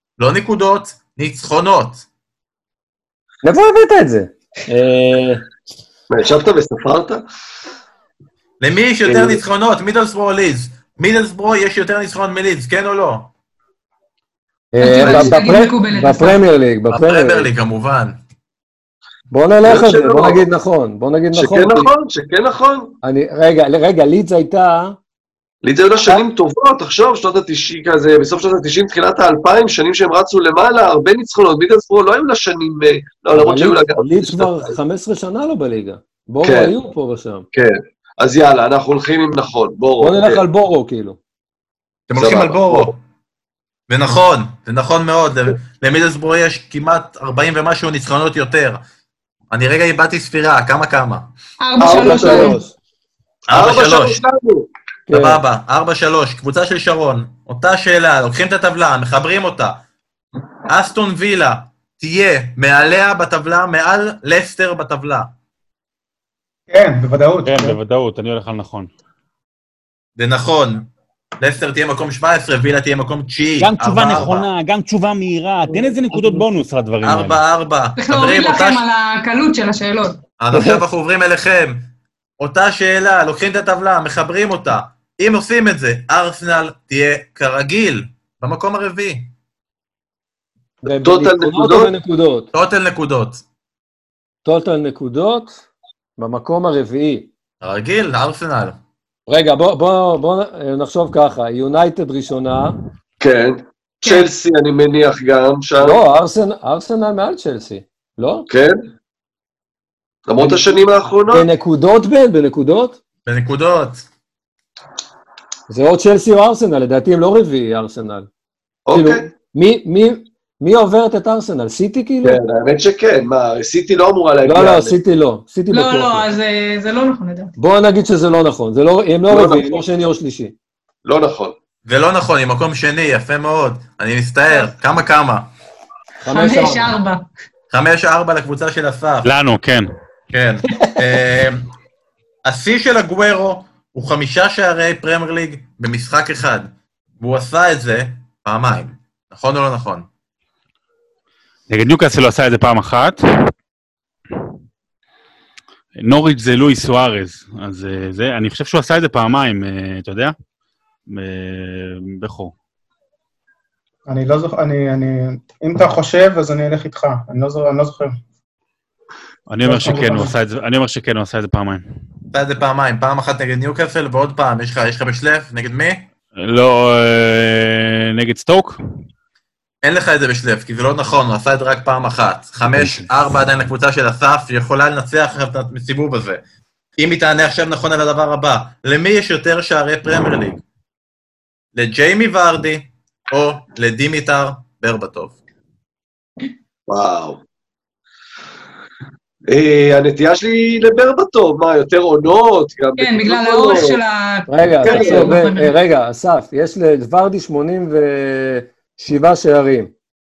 לא נקודות, ניצחונות. מאיפה הבאת את זה? אה, מה, ישבת וספרת? למי יש יותר אה. ניצחונות, מידלסברו או לידס? מידלסברו יש יותר ניצחון מלידס, כן או לא? אה, התשובה שתגיד בפרמ- מקובלת. בפרמייר ליג, הפרמייר בפרמייר ליג. ליג כמובן. בוא נלך על זה, שלא. בוא נגיד נכון, בוא נגיד נכון. שכן כי- נכון, שכן נכון. אני, רגע, רגע, לידס הייתה, לי זה היו לה שנים טובות, תחשוב, שנות התשעים כזה, בסוף שנות התשעים, תחילת האלפיים, שנים שהם רצו למעלה, הרבה ניצחונות, מידלסבורו לא היו לה שנים, אה, לא, למרות שהיו לה גם... אבל לידס כבר 15 שנה לא בליגה. בורו כן. היו פה ושם. כן. אז יאללה, אנחנו הולכים עם נכון, בורו. בוא נלך כן. על בורו, כאילו. אתם הולכים סבבה. על בורו. ונכון, זה נכון מאוד, ל- למידלסבורו יש כמעט 40 ומשהו ניצחונות יותר. אני רגע איבדתי ספירה, כמה כמה? ארבע, ארבע, שלוש, שלוש. היום. 4-3, ארבע שלוש לנו. כן. סבבה, 4-3, קבוצה של שרון, אותה שאלה, לוקחים את הטבלה, מחברים אותה. אסטון וילה תהיה מעליה בטבלה, מעל לסטר בטבלה. כן, בוודאות. כן, בוודאות, אני הולך על נכון. זה נכון. לסטר תהיה מקום 17, וילה תהיה מקום תשיעי. גם תשובה ארבע, נכונה, גם תשובה מהירה, תן איזה נקודות בונוס לדברים ארבע. האלה. 4-4. צריך להוריד לכם על הקלות של השאלות. אז עכשיו אנחנו עוברים אליכם. אותה שאלה, לוקחים את הטבלה, מחברים אותה. אם עושים את זה, ארסנל תהיה כרגיל במקום הרביעי. טוטל בנקודות נקודות? או בנקודות? טוטל נקודות. טוטל נקודות, במקום הרביעי. רגיל, ארסנל. רגע, בוא- בוא בוא נחשוב ככה, יונייטד ראשונה, כן. צ'לסי, אני מניח גם שם. לא, ארסנ- ארסנל מעל צ'לסי, לא? כן. למרות השנים האחרונות. בנקודות בן, בנקודות? בנקודות. זה או צ'לסי או ארסנל, לדעתי הם לא רביעי ארסנל. כאילו, אוקיי. מי, מי, מי עוברת את ארסנל? סיטי כאילו? כן, האמת שכן. מה, סיטי לא אמורה להגיע. לא, לא, ל- סיטי לא. סיטי בטוח. לא, לא, אז אה, זה לא נכון לדעתי. בואו נגיד שזה לא נכון. זה לא, הם לא לא רביעי, הם נכון. לא שני או שלישי. לא נכון. זה לא נכון, היא מקום שני, יפה מאוד. אני מסתער, כמה כמה. חמש, חמש, ארבע. ארבע. חמש ארבע לקבוצה של אסף. לנו, כן. כן. אה, השיא של הגוורו הוא חמישה שערי פרמייר ליג במשחק אחד. והוא עשה את זה פעמיים. נכון או לא נכון? נגד ניוקאסל הוא עשה את זה פעם אחת. נוריץ' זה לואי סוארז, אז אה, זה, אני חושב שהוא עשה את זה פעמיים, אה, אתה יודע? אה, בכור. אני לא זוכר, אני, אני, אם אתה חושב, אז אני אלך איתך. אני לא זוכר, אני לא זוכר. אני אומר לא, שכן, כמובן. הוא עשה את זה, אני אומר שכן, הוא עשה את זה פעמיים. עשה את זה פעמיים, פעם אחת נגד ניוקאסל ועוד פעם, יש לך, יש לך בשלף? נגד מי? לא, אה, נגד סטוק? אין לך את זה בשלף, כי זה לא נכון, הוא עשה את זה רק פעם אחת. חמש, ארבע עדיין לקבוצה של אסף, היא יכולה לנצח עכשיו את הסיבוב הזה. אם היא תענה עכשיו נכון על הדבר הבא, למי יש יותר שערי פרמייר ליג? לג'יימי ורדי או לדימיטר ברבטוב? וואו. אה, הנטייה שלי לברבטוב, מה, יותר עונות? גם לא- כן, בקבוצות. בגלל האורך של ה... רגע, כן, תעצור, כן. ו- אה, רגע, אסף, יש לוורדי 87 שערים.